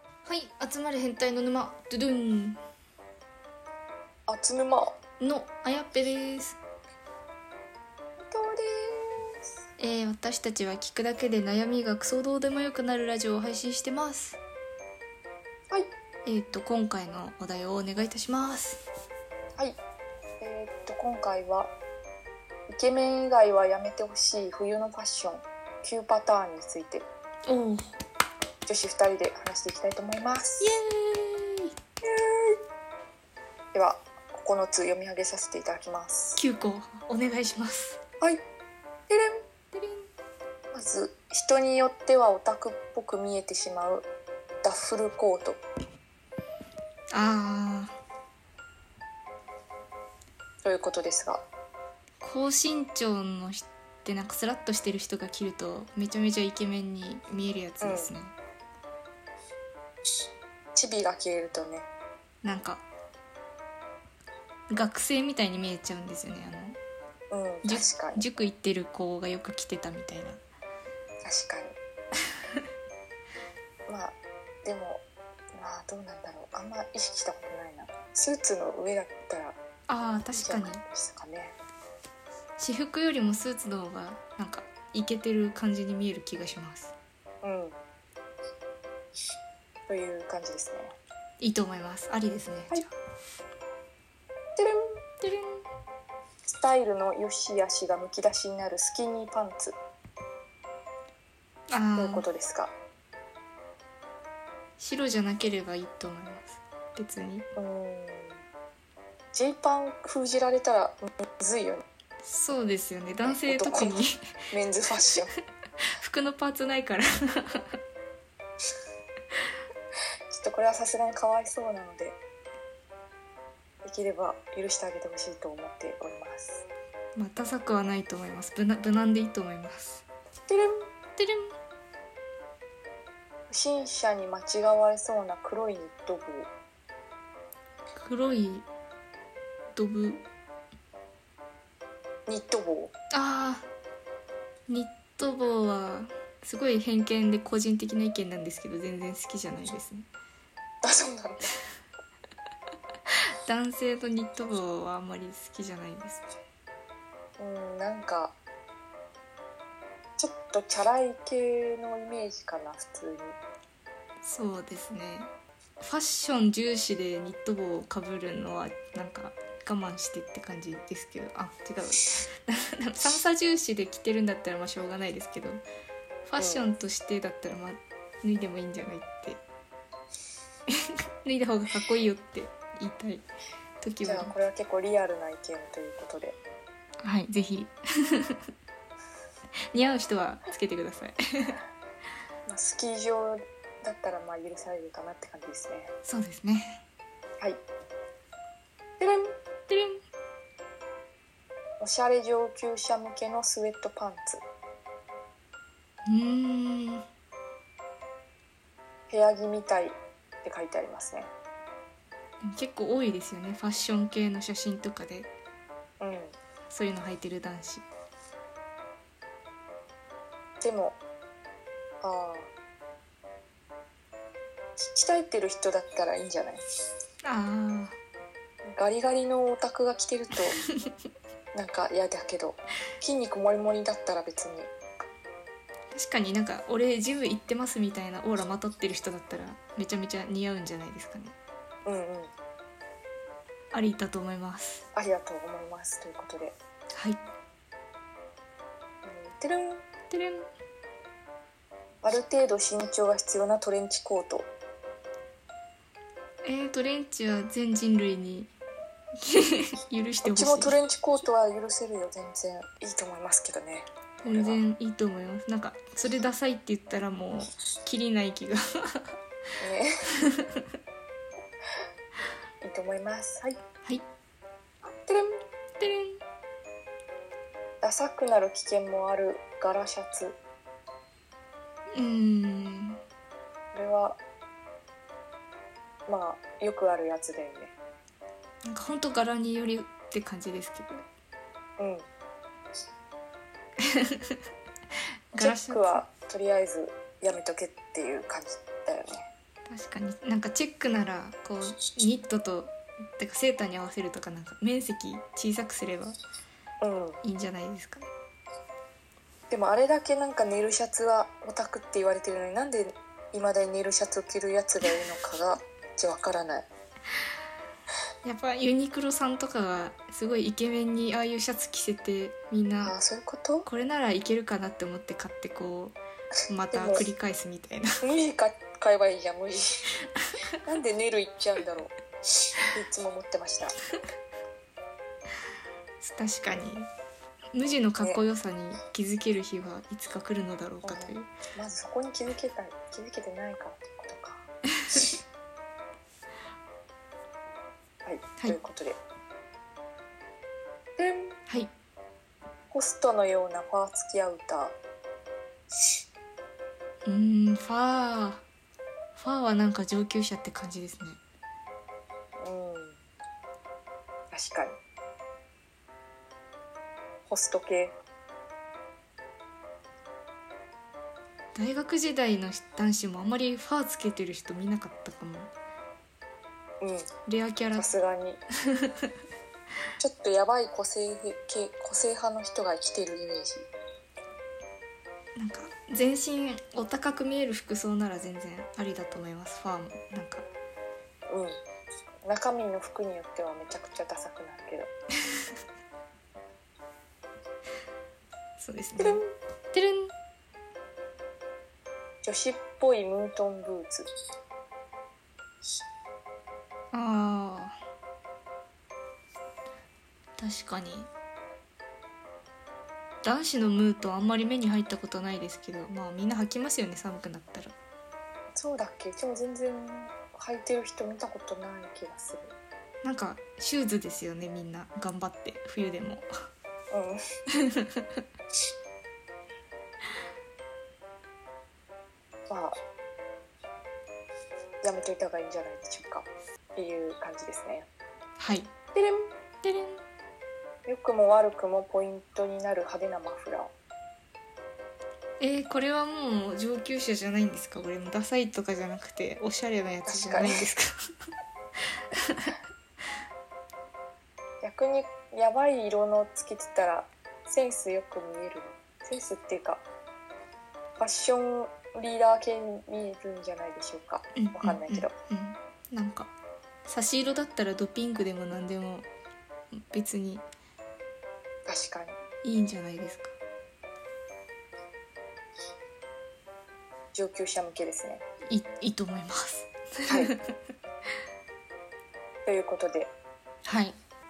い集まれ変態の沼ドゥドゥンあつぬまどのあやっぺです、うですえー、私たちは聞くだけで悩みがクソどうでもよくなるラジオを配信してますはいえっ、と今回のお題をお願いいたしますはいえーっと今回はイケメン以外はやめてほしい冬のファッション9パターンについておおイエー女子2人で話していきたいと思いますイでは9つ読み上げさせていただきます9個お願いしますはいてれんてれんまず人によってはオタクっぽく見えてしまうダッフルコートあーということですが高身長の人ってなんかスラッとしてる人が着るとめちゃめちゃイケメンに見えるやつですね、チビが消えるとねなんか学生みたいに見えちゃうんですよねあのうん塾確かに塾行ってる子がよく着てたみたいな確かに まあでもまあどうなんだろうあんま意識したことないなスーツの上だったらいいんあーじ確ゃかなにいですかね私服よりもスーツの方がなんかイケてる感じに見える気がしますうんという感じですねいいと思いますありですね、はいじゃてれんあてれんスタイルの良し悪しがむき出しになるスキニーパンツというあこーとですか白じゃなければいいと思います別にうんジーパン封じられたらむずいよねそうですよね男性特に男メンズファッションちょ 服のパーツないからっとこれはさすがにかわいそうなのでできれば許してあげてほしいと思っておりますまあダサくはないと思います無難無難でいいと思いますてれんてれん不審者に間違われそうな黒いニット帽黒いドブニット帽 あーニット帽はすごい偏見で個人的な意見なんですけど全然好きじゃないですねあそうなんだ男性のニット帽はあんまり好きじゃないですうんなんかちょっとチャラい系のイメージかな普通にそうですねファッション重視でニット帽をかぶるのはなんか我慢してって感じですけどあ違う 寒さ重視で着てるんだったらまあしょうがないですけどファッションとしてだったらまあ脱いでもいいんじゃないって 脱いだ方がかっこいいよって言いたい時じはゃあありまこれは結構リアルな意見ということですはいぜひ 似合う人はつけてくださいまあ、スキー場だったらまあ許されるかなって感じですねそうですねはいてれんてれんおしゃれ上級者向けのスウェットパンツうーん部屋着みたいって書いてありますね結構多いですよねファッション系の写真とかでうんそういうの履いてる男子でもああ鍛えてる人だったらいいんじゃないあガリガリのオタクが着てるとなんか嫌だけど筋肉もりもりだったら別にー確かになんか俺ジム行ってますみたいなオーラまとってる人だったらめちゃめちゃ似合うんじゃないですかねうんうんありだと思いますありがとう思いますということで、はいうん、てるんてれんある程度身長が必要なトレンチコートえー、トレンチは全人類 に許してうほしいちもトレンチコートは許せるよ全然いいと思いますけどね全然いいと思いますなんかそれダサいって言ったらもうきりない気がね いいと思いますはいはいてれんてれんダサくなる危険もある柄シャツうーんこれはまあよくあるやつだよねなんかほんと柄によりって感じですけどうんチェ柄シャッツクはとりあえずやめとけっていう感じだよね確かになんかチェックならこうニットとてかセーターに合わせるとかなんか面積小さくすればうんいいんじゃないですかでもあれだけなんか寝るシャツはオタクって言われてるのになんでいまだに寝るシャツを着るやつがいるのかがちょっとわからないやっぱユニクロさんとかがすごいイケメンにああいうシャツ着せてみんああなそういうことこれならいけるかなって思って買ってこうまたでも繰り返すみたいな 無理か買えばいいじゃん無理 なんで寝る行っちゃうんだろういつも思ってました確かに無地のかっこよさに気づける日はいつか来るのだろうかというまずそこに気づけた気づけてないかってこと かはい、ということでではいホストのようなファー付きアウターうーんファーファーはなんか上級者って感じですねうん確かにホスト系大学時代の男子もあんまりファーつけてる人見なかったかもうんレアキャラさすがにちょっとやばい個性系個性派の人が来てるイメージなんか全身お高く見える服装なら全然ありだと思いますファーもなんかうん中身の服によってはめちゃくちゃダサくなるけどそうです てるねんてるん女子っぽいムートンブーツあー確かに男子のムートンあんまり目に入ったことないですけどまあみんな履きますよね寒くなったらそうだっけでも全然履いてる人見たことない気がするなんかシューズですよねみんな頑張って冬でもうん まあやめといた方がいいんじゃないでしょうかっていう感じですねはいででてれん良くも悪くもポイントになる派手なマフラーえー、これはもう上級者じゃないんですかこれもダサいとかじゃなくておしゃれなやつじゃないんですか逆にやばい色のつけてたらセンスよく見えるのセンスっていうかファッションリーダー系に見えるんじゃないでしょうかうん わかんないけど、うんうんうんなんか差し色だったらドピンクでも何でも別に確かにいいんじゃないですか上級者向けですねいいいと思いますはいということではい、